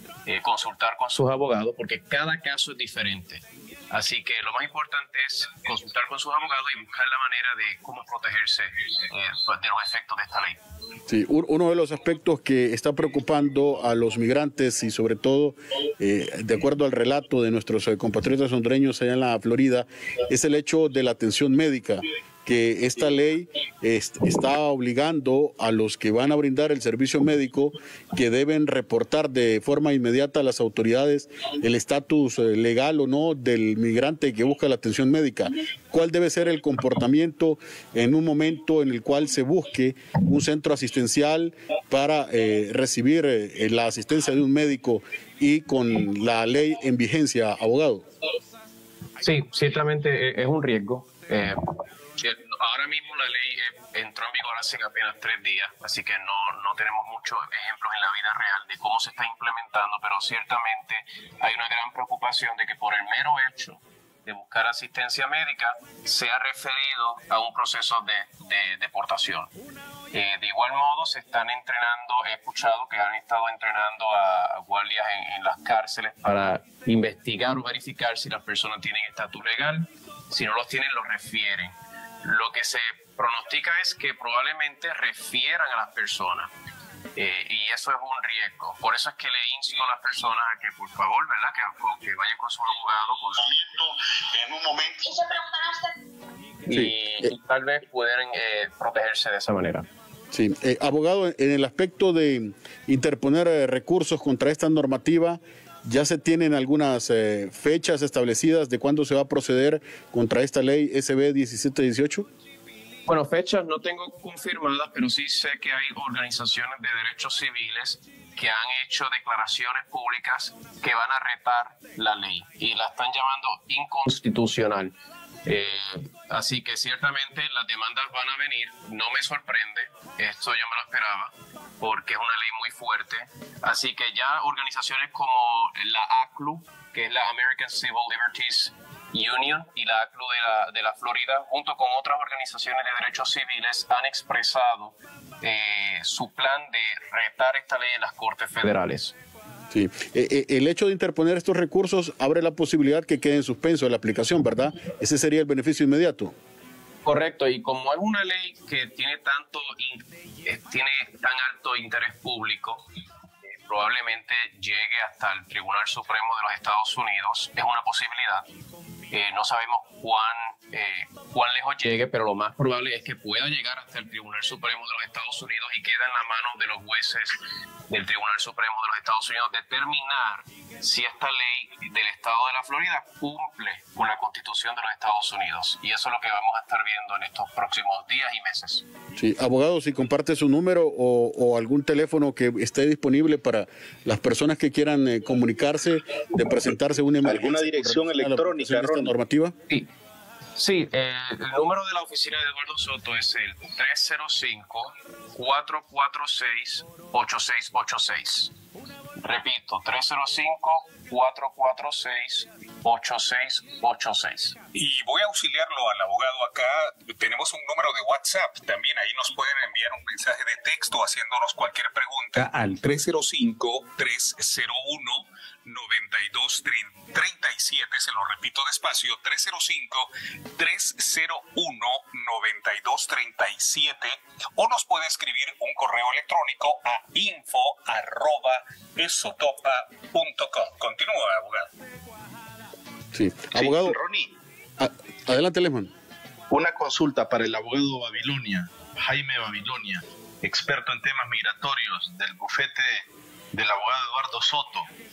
consultar con sus abogados, porque cada caso es diferente. Así que lo más importante es consultar con sus abogados y buscar la manera de cómo protegerse eh, de los efectos de esta ley. Sí, uno de los aspectos que está preocupando a los migrantes y sobre todo, eh, de acuerdo al relato de nuestros eh, compatriotas hondureños allá en la Florida, es el hecho de la atención médica que esta ley está obligando a los que van a brindar el servicio médico que deben reportar de forma inmediata a las autoridades el estatus eh, legal o no del migrante que busca la atención médica. ¿Cuál debe ser el comportamiento en un momento en el cual se busque un centro asistencial para eh, recibir eh, la asistencia de un médico y con la ley en vigencia, abogado? Sí, ciertamente es un riesgo ahora mismo la ley eh, entró en vigor hace apenas tres días, así que no, no tenemos muchos ejemplos en la vida real de cómo se está implementando, pero ciertamente hay una gran preocupación de que por el mero hecho de buscar asistencia médica sea referido a un proceso de, deportación. Eh, de igual modo, se están entrenando, he escuchado que han estado entrenando a, guardias en, las cárceles para investigar o verificar si las personas tienen estatus legal. Si no los tienen, los refieren lo que se pronostica es que probablemente refieran a las personas. Eh, y eso es un riesgo. Por eso es que le insto a las personas a que, por favor, ¿verdad? Que, que vayan con su abogado, con su... en un momento. Y, y tal vez puedan eh, protegerse de esa manera. Sí, eh, abogado, en el aspecto de interponer recursos contra esta normativa, ¿Ya se tienen algunas eh, fechas establecidas de cuándo se va a proceder contra esta ley SB 1718? Bueno, fechas no tengo confirmadas, pero sí sé que hay organizaciones de derechos civiles que han hecho declaraciones públicas que van a retar la ley y la están llamando inconstitucional. Eh, así que ciertamente las demandas van a venir, no me sorprende, esto yo me lo esperaba, porque es una ley muy fuerte. Así que ya organizaciones como la ACLU, que es la American Civil Liberties Union, y la ACLU de la, de la Florida, junto con otras organizaciones de derechos civiles, han expresado eh, su plan de retar esta ley en las Cortes Federales. Sí. Eh, eh, el hecho de interponer estos recursos abre la posibilidad que quede en suspenso la aplicación, ¿verdad? Ese sería el beneficio inmediato. Correcto, y como es una ley que tiene tanto eh, tiene tan alto interés público, probablemente llegue hasta el Tribunal Supremo de los Estados Unidos. Es una posibilidad. no sabemos cuán, cuán lejos llegue, pero lo más probable es que pueda llegar hasta el Tribunal Supremo de los Estados Unidos y queda en la mano de los jueces del Tribunal Supremo de los Estados Unidos determinar si esta ley del Estado de la Florida cumple con la Constitución de los Estados Unidos. Y eso es lo que vamos a estar viendo en estos próximos días y meses. Sí, abogado, si comparte su número o, algún teléfono que esté disponible para las personas que quieran eh, comunicarse, de presentarse una ¿Alguna dirección electrónica, normativa? Sí. Sí, eh, el número de la oficina de Eduardo Soto es el 305-446-8686. Repito, 305-446-8686. Y voy a auxiliarlo al abogado acá. Tenemos un número de WhatsApp también. Ahí nos pueden enviar un mensaje de texto haciéndonos cualquier pregunta al 305-301. 9237, se lo repito despacio, 305-301-9237 o nos puede escribir un correo electrónico a info arroba esotopa.com. Continúa, abogado. Sí, abogado. Ronnie. adelante, Lehman. Una consulta para el abogado Babilonia, Jaime Babilonia, experto en temas migratorios del bufete del abogado Eduardo Soto.